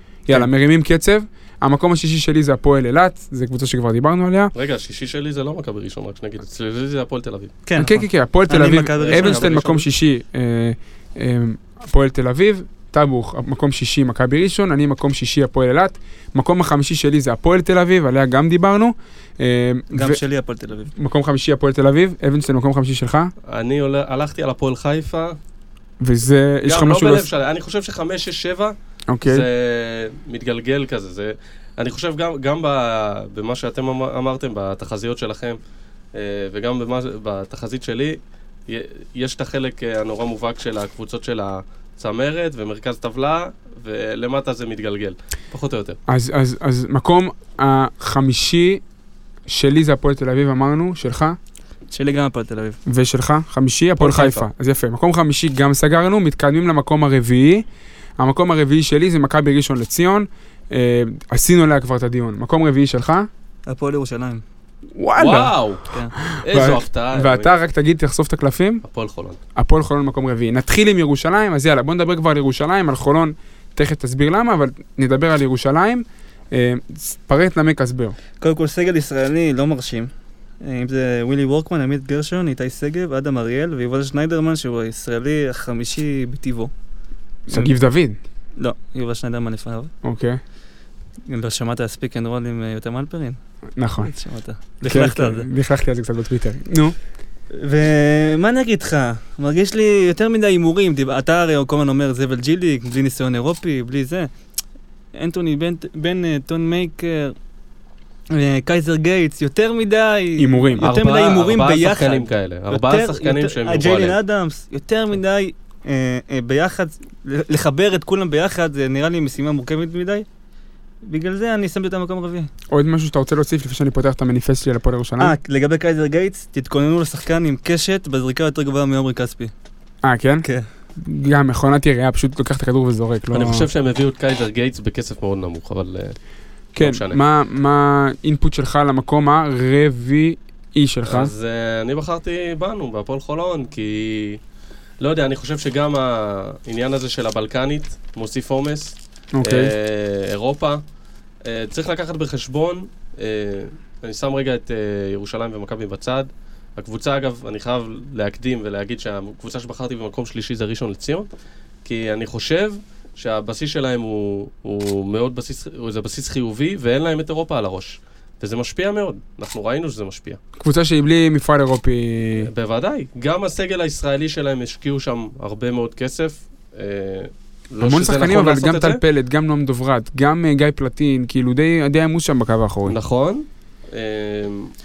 כן. יאללה, מרימים קצב. המקום השישי שלי זה הפועל אילת, זו קבוצה שכבר דיברנו עליה. רגע, השישי שלי זה לא מכבי ראשון, רק שנגיד. אצלי זה הפועל תל אביב. כן, כן, כן, נכון. כן, הפועל תל אני אביב, מכבי ראשון, אבנשטיין מכבי מקום ראשון. שישי, אה, אה, הפועל תל אביב, טאבוך, מקום שישי מכבי ראשון, אני מקום שישי הפועל אילת. מקום החמישי שלי זה הפועל תל אביב, עליה גם דיברנו. אה, גם ו- שלי הפועל תל אביב. מקום חמישי הפועל תל אביב, אבנשטיין מקום חמישי שלך, אני עולה- הלכתי על הפועל חיפה. וזה, יש לך גם לא משהו... בלב להוס- שלה, אני חושב שחמש, שש, שבע, אוקיי. זה מתגלגל כזה. זה... אני חושב גם, גם ב- במה שאתם אמר- אמרתם, בתחזיות שלכם, אה, וגם במה, בתחזית שלי, י- יש את החלק אה, הנורא מובהק של הקבוצות של הצמרת ומרכז טבלה, ולמטה זה מתגלגל, פחות או יותר. אז, אז, אז מקום החמישי שלי זה הפועל תל אביב, אמרנו, שלך, שלי גם הפועל תל אביב. ושלך, חמישי, הפועל הפועל חיפה. חיפה. אז יפה, מקום חמישי גם סגרנו, מתקדמים למקום הרביעי. המקום הרביעי שלי זה מכבי ראשון לציון, אה, עשינו עליה כבר את הדיון. מקום רביעי שלך, הפועל ירושלים. וואלה. וואו, כן. איזו ואת- הפתעה. ואתה רק תגיד, תחשוף את הקלפים, הפועל חולון. הפועל חולון מקום רביעי. נתחיל עם ירושלים, אז יאללה, בוא נדבר כבר על ירושלים, על חולון, תכף תסביר למה, אבל נדבר על ירושלים. אה, פרט נמק הסבר. קודם כל, סגל ישראלי לא מרשים. אה, אם זה ווילי וורקמן, עמית גרשון, איתי שגב, אדם אריאל ויובל שניידרמן, שהוא הישראלי החמישי בטבעו. שגיב דוד, לא, יובל שניידרמן לפניו. אוקיי, לא שמעת הספיק אנד רול עם אה, יותם אלפרין? נכון. שמעת. לכלכת כן, על זה. כן, לכלכתי על זה קצת בטוויטר. נו, ומה אני אגיד לך? מרגיש לי יותר מדי הימורים. דיב- אתה הרי כל הזמן אומר זבל ג'יליק, בלי ניסיון אירופי, בלי זה. אנטוני בנט- בנט, טון מייקר, אה, קייזר גייטס, יותר מדי. הימורים. אה. יותר מדי ארבעה- הימורים ביחד. ארבעה שחקנים כאלה, יותר- ארבעה שחקנים יותר- שהם אה, יאמרו ג'יילן עליהם. אדמס, יותר כן. מדי אה, אה, ביחד, ל- לחבר את כולם ביחד, זה נראה לי משימה מורכבת מדי. בגלל זה אני שמתי אותם במקום רביעי. עוד משהו שאתה רוצה להוסיף לפני שאני פותח את המניפסט שלי על הפועל ירושלים? אה, לגבי קייזר גייטס, תתכוננו לשחקן עם קשת בזריקה יותר גבוהה מעומרי כספי. אה, כן? כן. גם מכונת ירייה, פשוט לוקח את הכדור וזורק. לא- אני חושב שהם הביאו את קייזר גייטס בכסף מאוד נמוך, אבל אה, כן, לא משנה. מה- מה האינפוט שלך למקום הרביעי שלך? אז אה, אני בחרתי בנו, בהפועל חולון, כי... לא יודע, אני חושב שגם העניין הזה של הבלקנית מוסיף עומס. אוקיי. אה, אירופה. אה, צריך לקחת בחשבון, אה, אני שם רגע את אה, ירושלים ומכבי בצד. הקבוצה, אגב, אני חייב להקדים ולהגיד שהקבוצה שבחרתי במקום שלישי זה ראשון לציון, כי אני חושב שהבסיס שלהם הוא, הוא מאוד בסיס, הוא- זה בסיס חיובי, ואין להם את אירופה על הראש. וזה משפיע מאוד, אנחנו ראינו שזה משפיע. קבוצה שהיא בלי מפעל אירופי. בוודאי, גם הסגל הישראלי שלהם השקיעו שם הרבה מאוד כסף. אה, לא המון שזה שחקנים, נכון אבל לעשות גם את זה. טל פלד, גם נועם דוברת, גם אה, גיא פלטין, כאילו די די עמוס שם בקו האחורי. נכון. אה,